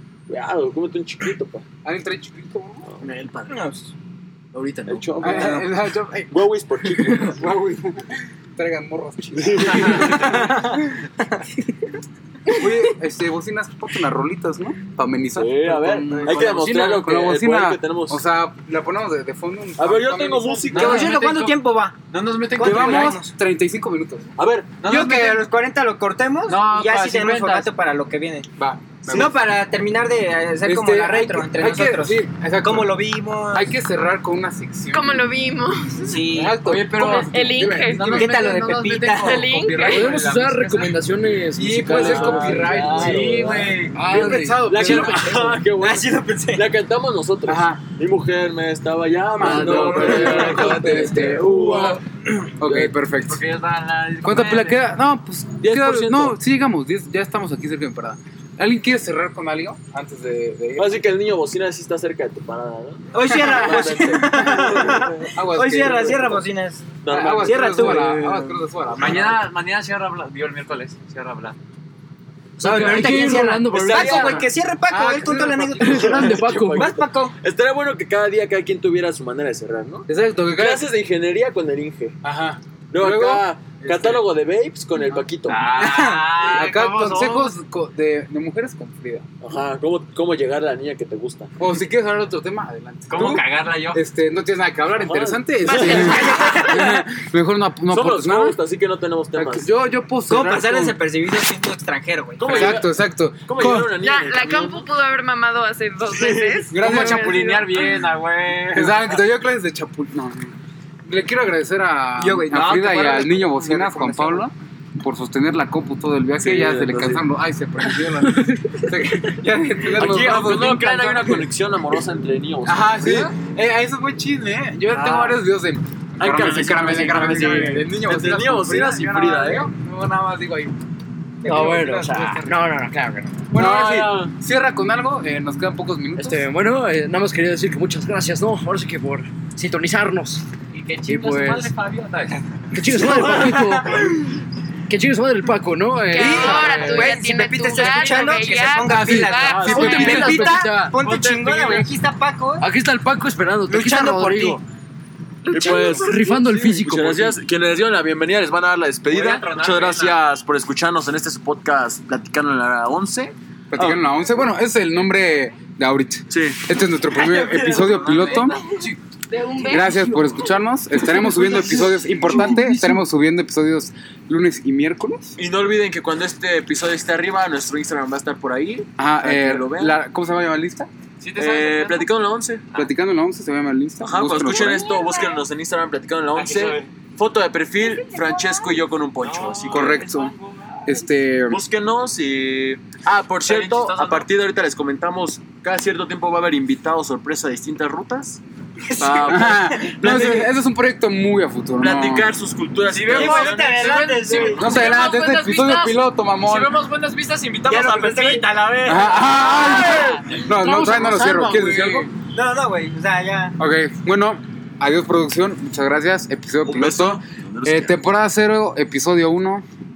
Cuidado, cómete un chiquito, pa. ¿Alguien trae chiquito? bro? El padre. Ahorita no. El chombo. Ah, ah, yo- ay, Huevis por chico. guau, güey. Traigan morros chidos. Oye, este, bocinas, ponte unas rolitas, ¿no? Para amenizar. Sí, a ver, Con- hay con que la bocina, demostrar lo con la que, el bocina. poder que tenemos. O sea, la ponemos de, de fondo. un- a ver, yo pa- tengo amenizar. música. Que por cierto, ¿cuánto tiempo va? No nos meten con Llevamos 35 minutos. A ver, Yo que a los 40 lo cortemos No, y ya para sí tenemos 50. formato para lo que viene. Va. Si no, para terminar de hacer como Este, la retro hay que- entre hay que- nosotros. sí, exacto. Cómo lo vimos. Hay que cerrar con una sección. Como lo vimos. Sí. Exacto. Oye, pero- ¿Cómo? El Dime, Inge. dime. ¿Qué tal lo de Pepita? El Inge. Podemos usar recomendaciones. Ah, Y puede ser copyright. claro. Sí, güey. bien pensado. la, pero- cantamos, qué Ah, bueno. Así lo pensé. la cantamos nosotros. Ajá. Ah, Mi mujer me estaba Mando, llamando. pero pero corte este, este, uva. Ok, perfecto. Porque ellos van a la. ¿Cuánta pila queda? No, pues. 10%. queda- no, sí, llegamos. 10, ya estamos aquí cerca de mi parada. ¿Alguien quiere cerrar con algo antes de, de ir? Así que el niño bocina sí está cerca de tu parada, ¿no? Hoy cierra, Aguas que- hoy cierra, cierra bocinas. No, Ah, no. Aguas Cierra cierra tú. tú. Aguas Cruz de Suara. Mañana, mañana cierra Bla. Digo el miércoles. Cierra Bla. No, pero ahorita quién cierra. Paco, güey, que cierre Paco. Ah, Él que contó la cierre anécdota. de Paco. Vas, Paco. Estaría bueno que cada día cada quien tuviera su manera de cerrar, ¿no? Exacto, que caes. Clases de ingeniería con el Inge. Ajá. Luego, Luego, acá, este- catálogo de vapes con el Paquito. Ah, Acá ¿cómo son? consejos co- de, de mujeres con Frida. Ajá, ¿cómo, cómo llegar a la niña que te gusta. O si quieres hablar de otro tema, adelante. ¿Cómo Tú, cagarla yo? Este, no tienes nada que hablar, Ajá. interesante. este, Mejor no, ap- no Somos aportes los nada. hosts, así que no tenemos temas. Yo, yo puedo ¿Cómo cerrar pasar con- desapercibido siendo extranjero, güey? ¿Cómo llegar- Exacto, exacto. ¿Cómo llegar a una niña? La, en el la camión? campo pudo haber mamado hace dos veces. Gracias. ¿Cómo chapulinear bien, ah, güey? Exacto, yo clases de chapul. No, no. Le quiero agradecer a, Yo, güey, a no, Frida y te guardo al la- niño la Bocinas, Juan recomendación. Pablo, por sostener la copu todo el viaje. Sí, ya se le entonces- cansaron. los- Ay, se prendió la. se- ya de tener los Aquí, brazos aunque no bien lo crean, hay una cansados. conexión amorosa entre niños. Ajá, sí. Eh, eso fue chisme, ¿eh? Yo Ah. tengo varios videos en. Ay, Caramel, Caramel, caramel, Caramel, caramel, Caramel, caramel. El niño Entre Bocinas. niño con Bocinas y yo Frida, nada, ¿eh? Yo nada más digo ahí. No, bueno, o Bocinas, sea, pues, no, no, no, claro que no. Bueno, No, ahora ya. sí, cierra con algo. eh, nos quedan pocos minutos. Este, bueno, eh, nada más quería decir que muchas gracias, ¿no? Ahora sí que por sintonizarnos. Y que chingo pues- su madre, Fabio. No, Que chingue su madre el Paquito. Que chingue su madre el Paco, ¿no? Eh, Que ahora tú Güey, ya si tienes Pepita tu está gallo, escuchando, güey, que se ya, ponga pues, pilas, va, ¿no? sí, Sí, güey. ponte pilas. Pepita, Pepita. ponte Ponte chingona, güey. pilas. Aquí está Paco. Aquí está el Paco esperando. Aquí está Luchando por Rodrigo. Y pues, Rifando el físico. muchas por ti. gracias. Quienes les dieron la bienvenida les van a dar la Voy despedida. a tronar Muchas vena. gracias por escucharnos en este su podcast Platicando en la 11. Platicaron la 11. Bueno, ese es el nombre de ahorita. Sí. Este es nuestro primer episodio piloto. De un beso. Gracias por escucharnos. Estaremos subiendo episodios importantes. Estaremos subiendo episodios lunes y miércoles. Y no olviden que cuando este episodio esté arriba, nuestro Instagram va a estar por ahí. Ajá, Para que eh, lo vean. la- ¿Cómo se va a llamar lista? ¿Sí te sabes Eh, el tema? Platicando en la 11. Platicando en la 11 se va a llamar lista. Ajá, cuando Búsquenos escuchen por ahí. esto, búsquenos en Instagram Platicando en la Aquí se 11. ve. Foto de perfil, Francesco y yo con un poncho. Así que Correcto. Este. Búsquenos y... Ah, por Está bien cierto, chistoso, a ¿no? partir de ahorita les comentamos, cada cierto tiempo va a haber invitados sorpresa a distintas rutas. Para Ajá. No, ese, ese es un proyecto muy a futuro. no. platicar sus culturas. Si y vemos- demás. te adelantes, sí. No se adelante, pues, este es episodio piloto, Si mamón. vemos buenas vistas, Ya invitamos lo a Pepita. a la vez. Ajá, ajá, ¿eh? ay. No, no, todavía no lo cierro. ¿Quieres decir algo? No, no, güey. O sea, ya. Ok, bueno, adiós producción, muchas gracias, episodio Un piloto, beso. Donde los Eh, quieran. temporada 0, episodio 1,